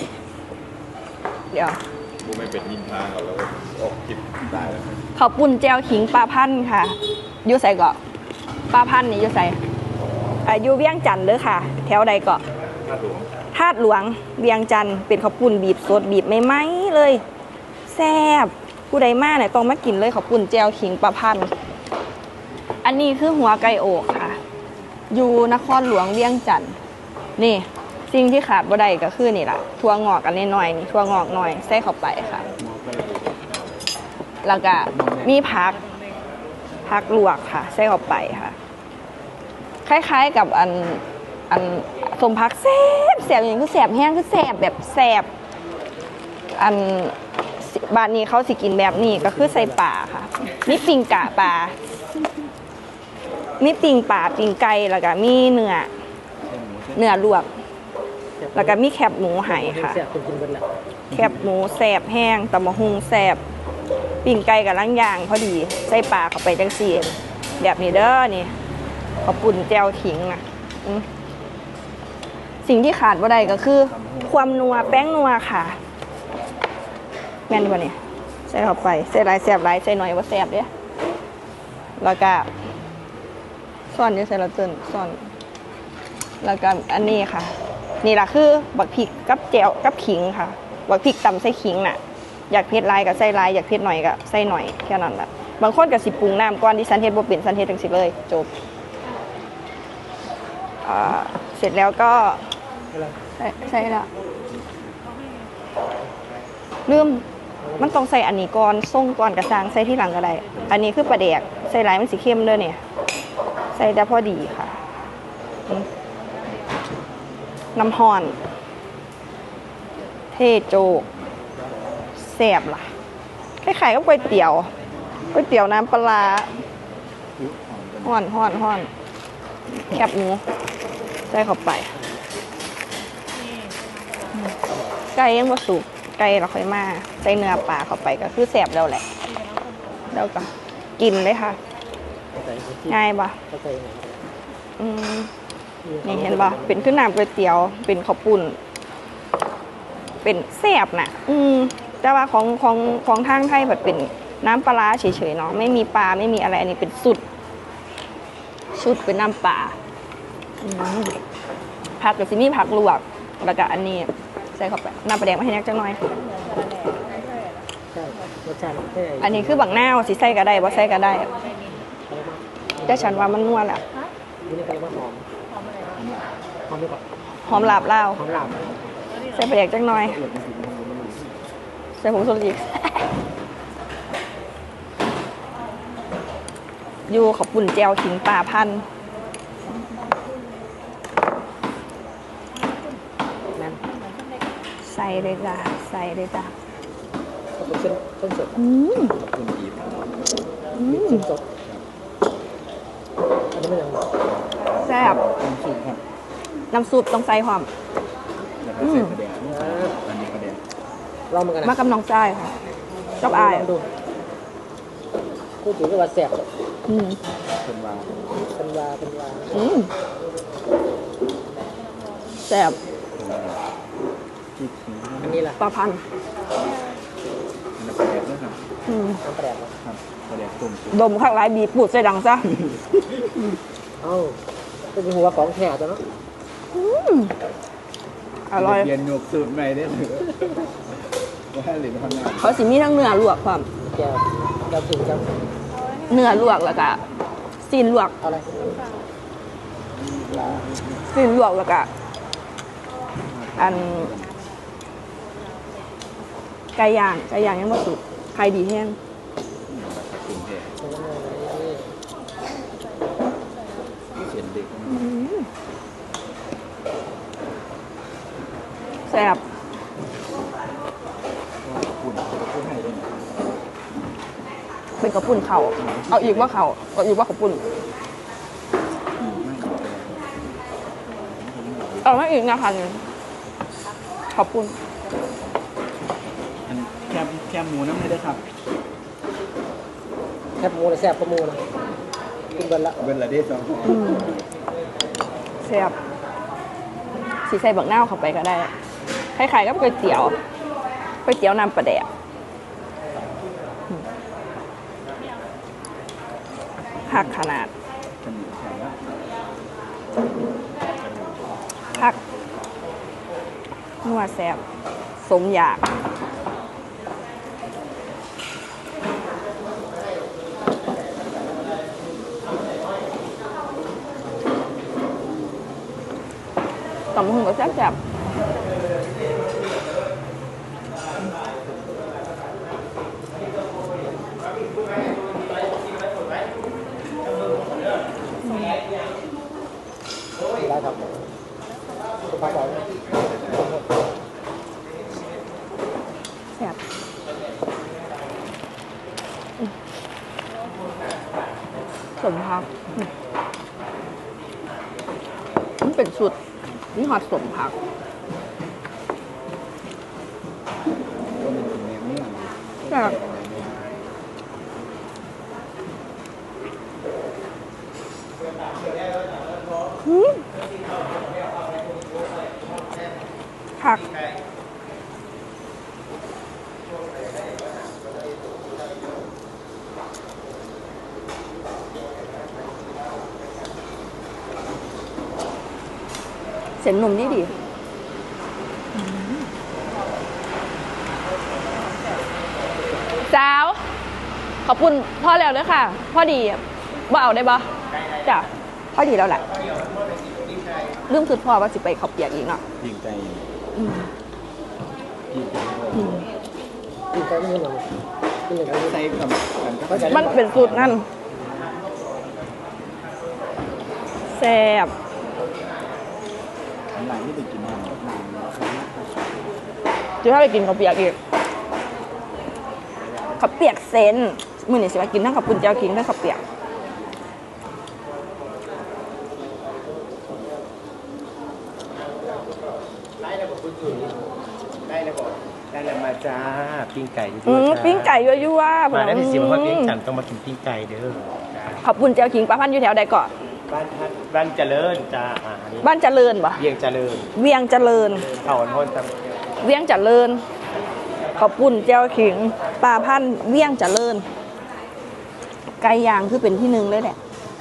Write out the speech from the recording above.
เดี๋ยวกูไม่เป็นยินทางก่อนแล้วออกจิตตายแล้วข้าวปุ้นแจวขิงปลาพันธุ์ค่ะอยูใส่เกาะปลาพันธุ์นี่อยูใส่อาอยูเวียงจันทน์เด้อค่ะ แถวใดเกาะถ้าหลวงธาตุหลวงเวียงจันทน์เป็นข้าวปุ้นบีบสดบีบไม่ไหมๆเลยแซ่บผู้ใดมาเนี่ยต้องมากินเลยข้าวปุ้นแจวขิงปลาพันธุ์อันนี้คือหัวไก่โอกค่ะ อยู่นครหลวงเวียงจันทน์นี่ สิ่งที่ขาดบ่ได้ก็คือนี่แหละถั่วงอกอันนี้หน่อยนี่ถั่วงอกหน่อยใส่เข้าไปค่ะ แล้วก็มีผักผักลวกค่ะ ใส่เข้าไปค่ะ คล้ายๆกับอันอันสมพักแซ่บแซ่บอย่างคือแซ่บแห้งคือแซ่บแบบแซ่บอันบ้านนี้เขาสิกินแบบนี้ก็คือใส่ป่าค่ะมีปิงกะปลามีปิงป่าปิงไก่แล้วก็มีเนื้อเนื้อลวก แล้วก็มีแคบหมูไห่ค่ะเสียคุณกินกันแหละแคบหมูแสบแห้งตำมะฮุงแสบปิ่งไก่กับล้างยางพอดีใส่ปลาเข้าไปจังสีแบบนี้เด้อนี่ขาวปุ่นแจวถิงอะอืมสิ่งที่ขาดบ่ได้ก็คือ ความนัวแป้งนัวค่ะแม่นกว่านี่ใส่เข้าไปใส่หลายแสบหลายใส่หน่อยว่าแสบเด้อแล้วก็ซ่อนอยู่ใส่ละเตินซ่อน แล้วก็อันนี้ค่ะ นี่แหละคือบักพริกกับแจวกับขิงค่ะ บักพริกตำใส่ขิงน่ะ อยากเผ็ดลายก็ใส่ลายอยากเผ็ดหน่อยก็ใส่หน่อยแค่นั้นแหละบางคนก็สิปรุงน้ำก่อนที่สันเฮ็ดบ่เป็นสันเฮ็ดจังสิเลยจบเสร็จแล้วก็ใส่ใส่ละลืมมันต้องใส่อันนี้ก่อนส่งก่อนกระซางใส่ที่หลังก็ได้อันนี้คือปลาแดกใส่หลายมันสิเข้มเด้อเนี่ย ใส่แต่พอดีค่ะ น้ำห่อน เทโจกแสบล่ะคล้ายๆกับก๋วยเตี๋ยวก๋วยเตี๋ยวน้ำปลาร้าห่อนห่อนห่อนแคบหมูใส่เข้าไป ไก่ยังบ่สุกไก่เราค่อยมาใส่เนื้อปลาเข้าไปก็คือแสบแล้วแหละแล้วก็กินเลยค่ะเข้าใจที่ง่ายปะเข้าใจไงอืม นี่เห็นป่ะเป็นขึ้นน้ำก๋วยเตี๋ยว เป็นข้าวปุ้น เป็นแซ่บน่ะอืมแต่ว่าของของของทางไทยแบบเป็นน้ำปลาร้าเฉยๆเนาะไม่มีปลาไม่มีอะไรอันนี้เป็นสุดชุดเป็นน้ำปลาอืมผักกับซิมีผักลวกแล้วก็อันนี้ใส่เข้าไปน้ำปลาแดงมาให้นักจังหน่อยใช่รสชาติใช่อันนี้คือบักนาวสิใส่ก็ได้บ่ใส่ก็ได้แต่ฉันว่ามันนัวแหละนี่นี่ก็ว่าหอมห อมดีกว่าหอมลาบเล่าวหอมหลาบใส่ปลาแดกจังหน่อย ใส่ผงชูรสอีกอยู่ขอบปุ่นแจวขิงป่าพันธุ์นั่นใส่เลยจ้ะใส่เลยจ้ะก็เป็นเส้นเส้นสดอืมคุณอีฟอืมีมเส้นสดอันนี้ไม่ยังแซ่บต้องสูบครับ น้ำซุปต้องใส่หอม แล้วก็ใส่กระเดียงอันนี้กระเดียงลองเหมือนกันมานะกับน้องจ้ายค่ะชอบอายลองดูพูดถึงก็ว่าแสบอืมเป็นวางเป็นวาเป็นวาอืมแซ่บที่ทิ้งอันนี้ล่ะปลาพันธุ์อันนี้กระเดียงด้วยครับอืมน้ำแปลกครับกระเดียงตุ่มสุดดมข้างไรบีบปูดใส่ดังซะ เอ้าเป็นหัวของแท้ตัวเนาะ อืมอร่อยเย็นโยกสูตรใหม่ได้เลยว่าให้หลินทำงานเขาสิมีทั้งเนื้อลวกความแก้วแก้วกินแก้วเนื้อลวกแล้วก็ซีนลวกเอาอะไรซีนลวกแล้วก็อันไก่ย่างไก่ย่างยังบ่สุกไข่ดีแห้ง ตุ่มแห้ง เป็นยังไงนี่ เสียนเด็ก แซ่บคุณพูดให้ด้วยเป็นกระปุ่นเขาเอาอีกว่าเขาเอาอีกว่าขาวปุ่นเอาไม่อีกนะคะนี่ขอบคุณอันแคบแคบหมูน้ำเลยด้วยครับแคบหมูเลยแซ่บกว่าหมูนะกินเบิร์ละเป็นละเดสองอืมแซ่บซีสีใส่บักนาวเข้าไปก็ได้ คล้ายๆกับก๋วยเตี๋ยวก๋วยเตี๋ยวน้ำปลาแดกอืมหักขนาดจะมีแค่ว่าหักนัวแซ่บสมอยากตำบักหุ่งก็แซ่บๆ ครับแซ่บสมพักมันเป็นสุดนี่หอดสมพักแนวนี้แซ่บ เส้นหนุ่มดีดีสาวขอบคุณพ่อแล้วด้วยค่ะ พ่อดีว่าเอาได้ปะจ้ะพ่อดีแล้วแหละลืมคือพ่อว่าสิไปเขาวเปียกอีกเนาะยิงใจอืมยิงใจอืมกินไปไม่เห็นหรอกกินอย่างไรใส่กับกันก็มันเป็นสูตรนั่นแซ่บ หลายที่ไปกินมันก็นาน จะถ้าไปกินข้าวเปียกอีกข้าวเปียกเซนมือนี่สิว่ากินทั้งข้าวปุ้นเจ้าคิงทั้งข้าวเปียกได้แล้วบอกได้แล้วมาจ้าปิ้งไก่ดีอืด้วยมจ้าปิ้งไก่ยั่วๆมาได้ที่สิบเพราะปิ้งอืฉันต้องมากินปิ้งไก่เด้อจ้าขอบคุณเจ้าคิงป้าพันธุ์อยู่แถวใดก่อนบ้านท่านบ้านเจริญจ้าอ่าอันนี้บ้านเจริญปะเวียงเจริญเวียงเจริญ เต่าโนนท เวียงเจริญขอบคุณเจ้าขิงปลาพันเวียงเจริญไก่ย่างคือเป็นที่หนึ่งเลยแหละ